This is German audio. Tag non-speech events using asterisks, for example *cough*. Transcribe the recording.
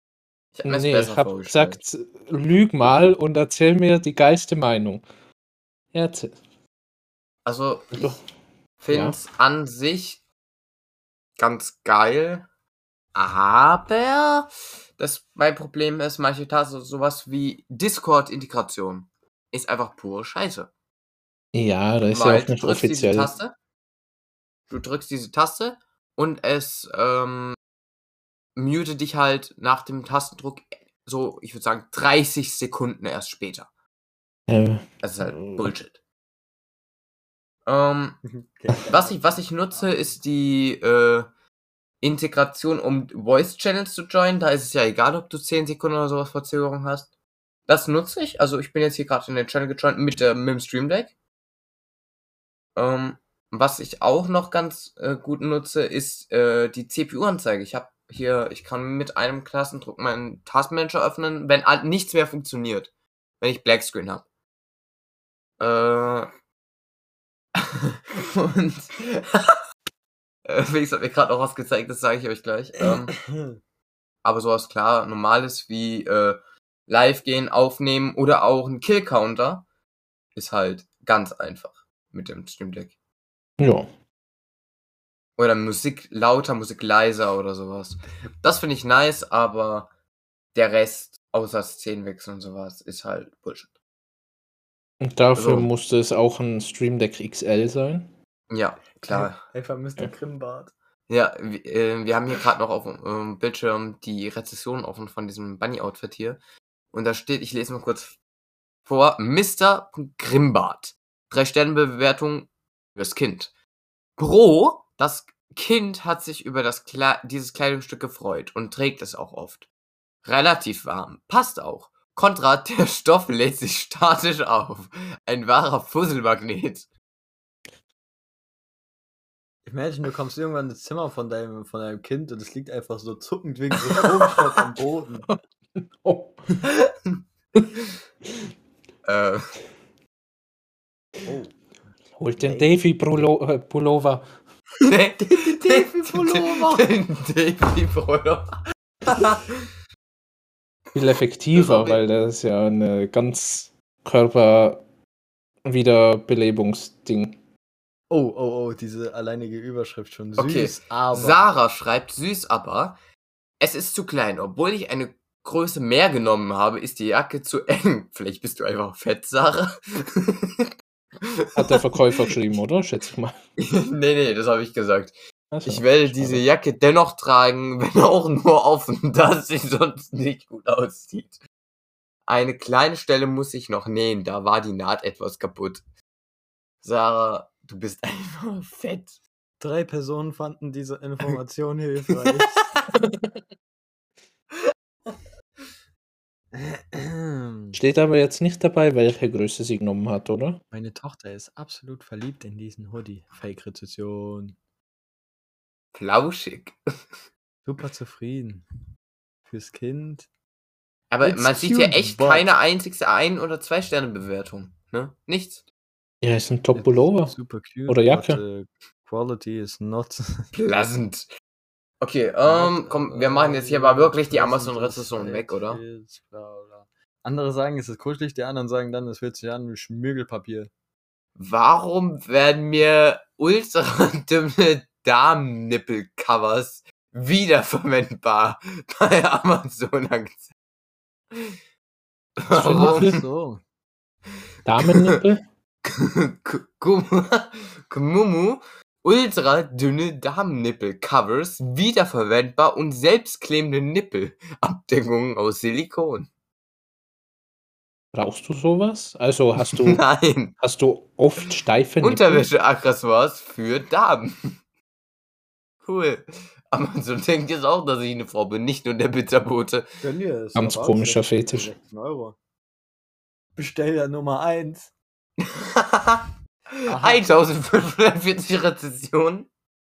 Ich hab mir das Nee, besser ich hab vorgestellt. gesagt, lüg mal und erzähl mir die geilste Meinung. Ja, erzähl. Also, ich Doch. finde es an sich ganz geil, aber das, mein Problem ist, manche Tasse, sowas wie Discord-Integration ist einfach pure Scheiße. Ja, das ist ja Weil auch nicht du drückst offiziell. Diese Taste, du drückst diese Taste und es ähm, mute dich halt nach dem Tastendruck äh, so, ich würde sagen, 30 Sekunden erst später. Äh, Das ist halt Mhm. Bullshit. Ähm, was, ich, was ich nutze, ist die äh, Integration, um Voice Channels zu joinen. Da ist es ja egal, ob du 10 Sekunden oder sowas Verzögerung hast. Das nutze ich. Also ich bin jetzt hier gerade in den Channel gejoint mit, der, mit dem Stream Deck. Ähm, was ich auch noch ganz äh, gut nutze, ist äh, die CPU-Anzeige. Ich habe hier, ich kann mit einem Klassendruck meinen Taskmanager öffnen, wenn all- nichts mehr funktioniert. Wenn ich Blackscreen habe. Äh. *laughs* und. *laughs* Äh, Felix hat mir gerade noch was gezeigt, das sage ich euch gleich. Ähm, *coughs* aber sowas klar, normales wie äh, live gehen, aufnehmen oder auch ein Kill-Counter ist halt ganz einfach mit dem Stream Deck. ja. Oder Musik lauter, Musik leiser oder sowas. Das finde ich nice, aber der Rest, außer Szenenwechsel und sowas, ist halt Bullshit. Und dafür So. musste es auch ein Stream Deck XL sein. Ja, klar. Ich vermisse den Grimbart. Ja, w- äh, wir haben hier gerade noch auf dem ähm, Bildschirm die Rezession offen von diesem Bunny-Outfit hier. Und da steht, ich lese mal kurz vor, Mr. Grimbart. Drei Sterne Bewertung fürs Kind. Pro, das Kind hat sich über das Kle dieses Kleidungsstück gefreut und trägt es auch oft. Relativ warm, passt auch. Kontra, *laughs* der Stoff lädt sich statisch auf. Ein wahrer Puzzlemagnet. Imagine, du kommst irgendwann ins Zimmer von deinem, von deinem Kind und es liegt einfach so zuckend wegen so Stromstoff am *laughs* Boden. Oh. Äh, Oh. Holt den Davy Pullo äh, Pullover. Den Defibrollover. Den Defibrollover. Viel effektiver, weil das ist ja eine ganz Körperwiederbelebungsding. Oh, oh, oh, diese alleinige Überschrift schon. Okay. Süß, aber. Sarah schreibt süß, aber es ist zu klein. Obwohl ich eine Größe mehr genommen habe, ist die Jacke zu eng. *laughs* Vielleicht bist du einfach fett, Sarah. *laughs* Hat der Verkäufer geschrieben, oder? Schätze ich mal. nee, nee, das habe ich gesagt. Also, Ich werde diese Jacke dennoch tragen, *laughs* wenn auch nur offen, dass sie sonst nicht gut aussieht. Eine kleine Stelle muss ich noch nähen, da war die Naht etwas kaputt. Sarah, du bist *laughs* einfach fett. Drei Personen fanden diese *laughs* Information hilfreich. Steht aber jetzt nicht dabei, welche Größe sie genommen hat, oder? Meine Tochter ist absolut verliebt in diesen Hoodie. Fake-Rezession. Flauschig. Super zufrieden. Fürs Kind. Aber It's man sieht ja cute, echt but- keine einzigste Ein- oder Zwei-Sterne-Bewertung. Ne? Nichts. Ja, ist ein Top-Pullover. Super cute. Oder Jacke. but, äh, quality is not. Pleasant. Okay, ähm, komm, wir machen jetzt hier mal wirklich die Amazon-Rezession weg, oder? Andere sagen, es ist kuschelig, die anderen sagen dann, es fühlt sich an *laughs* wie Schmögelpapier. Warum werden mir ultra *laughs* dünne Darmnippel-Covers wiederverwendbar *laughs* bei Amazon angezeigt? Warum? so. Damennippel? K- Kum- *laughs* Kumumu ultra dünne Darmnippel-Covers wiederverwendbar und selbstklebende Nippel. Abdeckungen aus Silikon. Brauchst du sowas? Also hast Oh. *laughs* du, Nein. hast du oft steife Nippel? Unterwäsche-Accessoires für Damen. Cool. Amazon denkt jetzt auch, dass ich eine Frau bin, nicht nur der Pizzabote. Gönn dir es. Ganz aber komischer 16 Fetisch. 16 Euro. Bestell ja Nummer 1. 1540 Rezessionen.